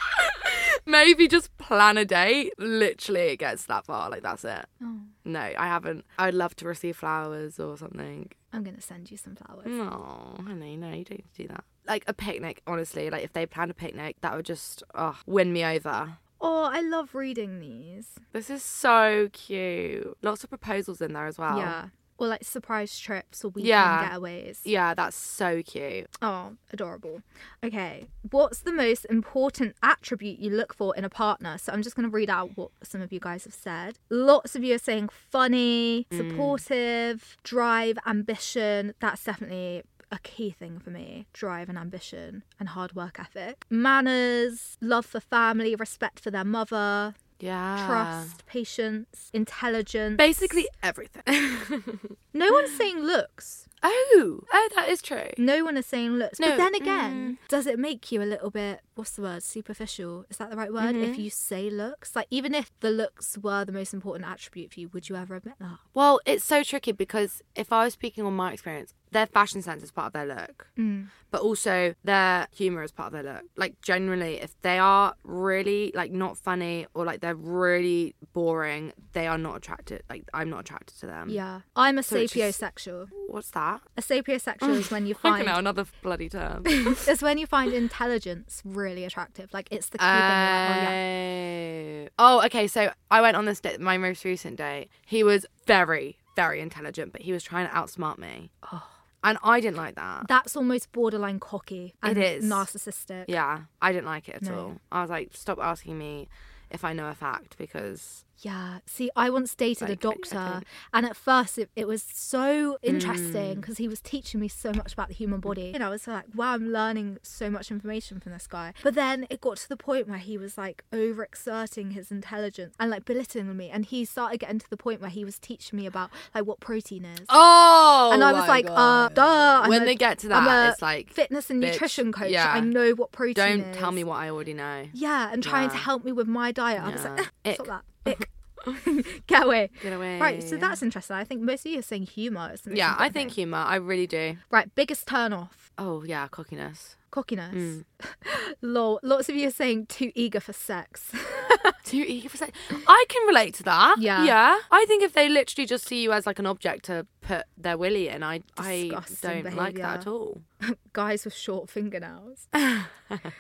Maybe just plan a date. Literally, it gets that far. Like, that's it. Oh, No, I haven't. I'd love to receive flowers or something. I'm gonna send you some flowers. Mm. No, honey, no, you don't need to do that. Like, a picnic, honestly. Like, if they planned a picnic, that would just oh, win me over. Oh, I love reading these. This is so cute. Lots of proposals in there as well. Yeah. Or like surprise trips or weekend Yeah. getaways. Yeah, that's so cute. Oh, adorable. Okay. What's the most important attribute you look for in a partner? So I'm just going to read out what some of you guys have said. Lots of you are saying funny, supportive, drive, ambition. That's definitely a key thing for me drive and ambition and hard work ethic. Manners, love for family, respect for their mother, Yeah. trust, patience, intelligence. Ah. Basically everything. no one's saying looks. oh, oh, that is true. No one is saying looks. No, But then again, does it make you a little bit, what's the word, superficial? Is that the right word? If you say looks? Like, even if the looks were the most important attribute for you, would you ever admit that? Well, it's so tricky because if I was speaking on my experience, their fashion sense is part of their look, but also their humor is part of their look. Like generally, if they are really like not funny or like they're really boring, they are not attracted. Like I'm not attracted to them. Yeah. I'm a So it's just- sapiosexual. What's that? Uh, A sapiosexual is when you Fucking hell, find. another bloody term. is when you find intelligence really attractive. Like, it's the key thing. you're like, oh, Uh, yeah. Oh, okay. So I went on this date, my most recent date. He was very, very intelligent, but he was trying to outsmart me. Oh. And I didn't like that. That's almost borderline cocky and It is. narcissistic. Yeah, I didn't like it at No. all. I was like, stop asking me if I know a fact because Yeah. See, I once dated a Like, I- I doctor, don't- and at first it, it was so interesting Mm. because he was teaching me so much about the human body. And I was like, wow, I'm learning so much information from this guy. But then it got to the point where he was like overexerting his intelligence and like belittling me. And he started getting to the point where he was teaching me about like what protein is. oh, and I was my like, God. uh, duh. I'm When a- they get to I'm that, a it's like, fitness and bitch, nutrition coach. yeah. I know what protein don't is. tell me what I already know. Yeah, and trying to Yeah. help me with my diet. I was Yeah. like, "Ugh, Ick. stop that. Ick. Get away. Get away. Right, so that's interesting. I think most of you are saying humour. is the most yeah. I important think thing. humor. I really do. Right, biggest turn off. Oh yeah, cockiness. Cockiness. Mm. Lol. Lots of you are saying too eager for sex. Too eager for sex. I can relate to that. Yeah. Yeah. I think if they literally just see you as like an object to put their willy in, I I Disgusting don't like that at behaviour. all. Guys with short fingernails.